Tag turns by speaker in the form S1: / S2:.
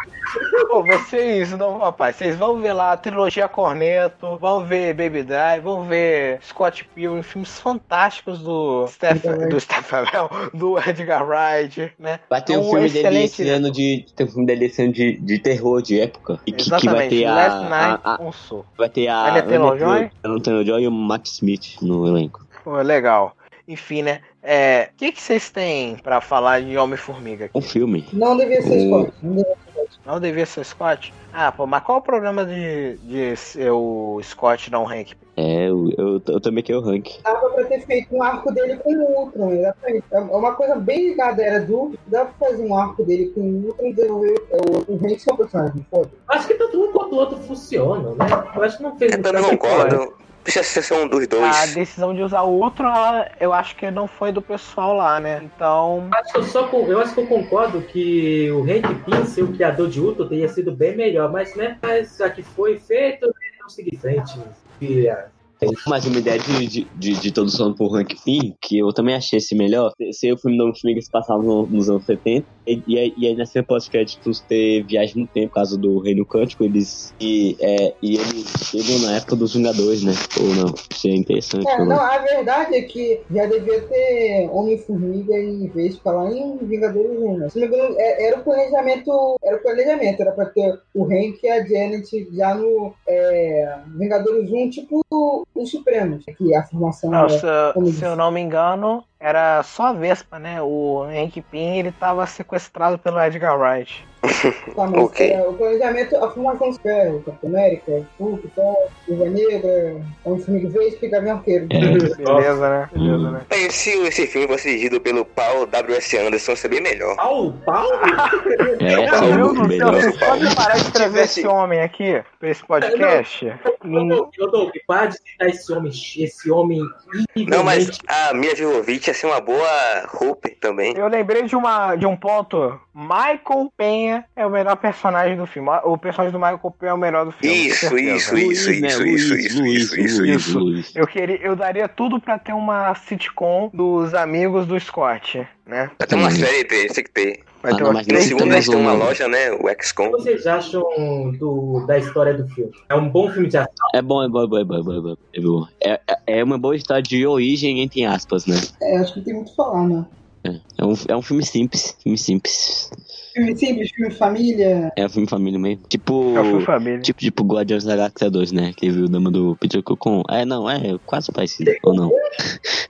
S1: Pô, vocês não, rapaz, vocês vão ver lá a trilogia Corneto, vão ver Baby Drive, vão ver Scott Pilgrim, filmes fantásticos do Stephen, do Stephen Amell, do Edgar Wright, né?
S2: Vai ter um,
S1: Um
S2: filme dele
S1: excelente-
S2: esse ano de. Tem um filme dele esse ano de, de terror de época. E que, que vai
S1: Exatamente,
S2: ter a.
S1: Last Night
S2: a, a-
S1: on Soul.
S2: vai ter a.
S1: Anya Taylor-Joy?
S2: Joy e o Matt Smith no elenco.
S1: Pô, legal. Enfim, né? É, o que que vocês têm pra falar de Homem-Formiga?
S2: Um filme.
S3: Não devia ser
S2: Hum.
S3: Scott. Não devia-
S1: Não devia ser Scott? Ah, pô, mas qual o problema de, de ser o Scott não rank?
S2: É, eu, eu, eu também quero o rank.
S3: Dava pra ter feito um arco dele com o Ultron. né? Dá pra- É uma coisa bem ligada, era do. Dá pra fazer um arco dele com o Ultron e desenvolver o- o Hank só personagem, foda
S4: tá Acho que tanto um quanto o outro funcionam, né? Eu acho que não fez
S5: Eu também
S4: muita
S5: concordo. Precisa ser um dos
S1: A
S5: dois.
S1: decisão de usar o outro, ela- eu acho que não foi do pessoal lá, né? Então,
S4: Acho que eu, só, con- eu acho que eu concordo que o Hank Pym ser o criador de Ultron teria sido bem melhor, mas né, mas já que foi feito, né, vamos seguir em frente. E, ah,
S2: Tem mais uma ideia de, de, de, de introdução pro Hank Pym, que eu também achei esse melhor. Se o filme do Homem-Formiga se passava no- nos anos 70, e, e, aí- e aí nessa pós-créditos ter viagem no tempo, por causa do Reino Cântico, eles. E, é, e eles chegam na época dos Vingadores, né? Ou não? Seria interessante.
S3: É,
S2: ou
S3: não, a verdade é que já devia ter Homem-Formiga em vez de falar em Vingadores Union. Se não me engano, é- era o planejamento, era o planejamento, era pra ter o Hank e a Janet já no é, Vingadores 1, tipo os Supremos, que a formação
S2: Ah,
S1: não,
S3: é-
S1: se,
S3: como
S1: se
S3: disse.
S1: eu não me engano, era só a Vespa, né? O Hank Pym, ele tava sequestrado pelo Edgar Wright.
S3: Tá, mas
S5: Ok.
S3: é, o planejamento, a formação dos ferros, Capitão América, Hulk, Thor, Viva Negra, é um Homem-Formiga Vespa e Gavião Arqueiro.
S1: Beleza, né? Beleza, né?
S5: Mas se esse filme fosse dirigido pelo Paul W.S. Anderson, seria melhor.
S4: pau, pau!
S2: É, é,
S1: Meu Deus
S2: muito
S1: do céu,
S2: melhor.
S1: você pode parar de trazer
S5: Tivesse-
S1: esse homem aqui pra esse podcast? Hum,
S4: Eu tô para de citar esse homem, esse homem
S5: Não, mas
S4: incrivelmente-
S5: a Mia Jovovich ia ser uma boa Hope também.
S1: Eu lembrei de, uma, de um ponto. Michael Penha é o melhor personagem do filme. O personagem do Michael Penha é o melhor do filme. com
S5: Isso,
S1: certeza.
S5: isso, isso,
S2: né?
S5: isso, isso, isso, isso, isso,
S2: Luiz,
S1: isso.
S2: Luiz.
S1: Eu, queria, eu daria tudo pra ter uma sitcom dos amigos do Scott, né?
S5: Até uma
S2: Sim.
S5: série dele, tem que ter.
S1: Vai
S2: Ah,
S1: ter
S2: não,
S1: uma
S2: mas
S5: No
S2: Tem
S5: segundo
S2: também
S5: eles têm uma
S2: um- Ah,
S5: loja, né? O
S4: O que
S5: XCOM.
S4: vocês acham do, da história do filme? É um bom filme de ação?
S2: É bom, é bom, é bom, é bom, é bom, é bom, é bom. É, é- é uma boa história de origem, entre aspas, né?
S3: É, acho que não tem muito o que falar, né?
S2: É um, é um filme simples, filme simples.
S3: Filme simples, filme família.
S2: É um filme família mesmo. Tipo.
S1: É o filme família.
S2: Tipo, tipo Guardiões da Galáxia 2, né? Que viu o Dama do Peter Quill com... É, não, é quase parecido, ou não?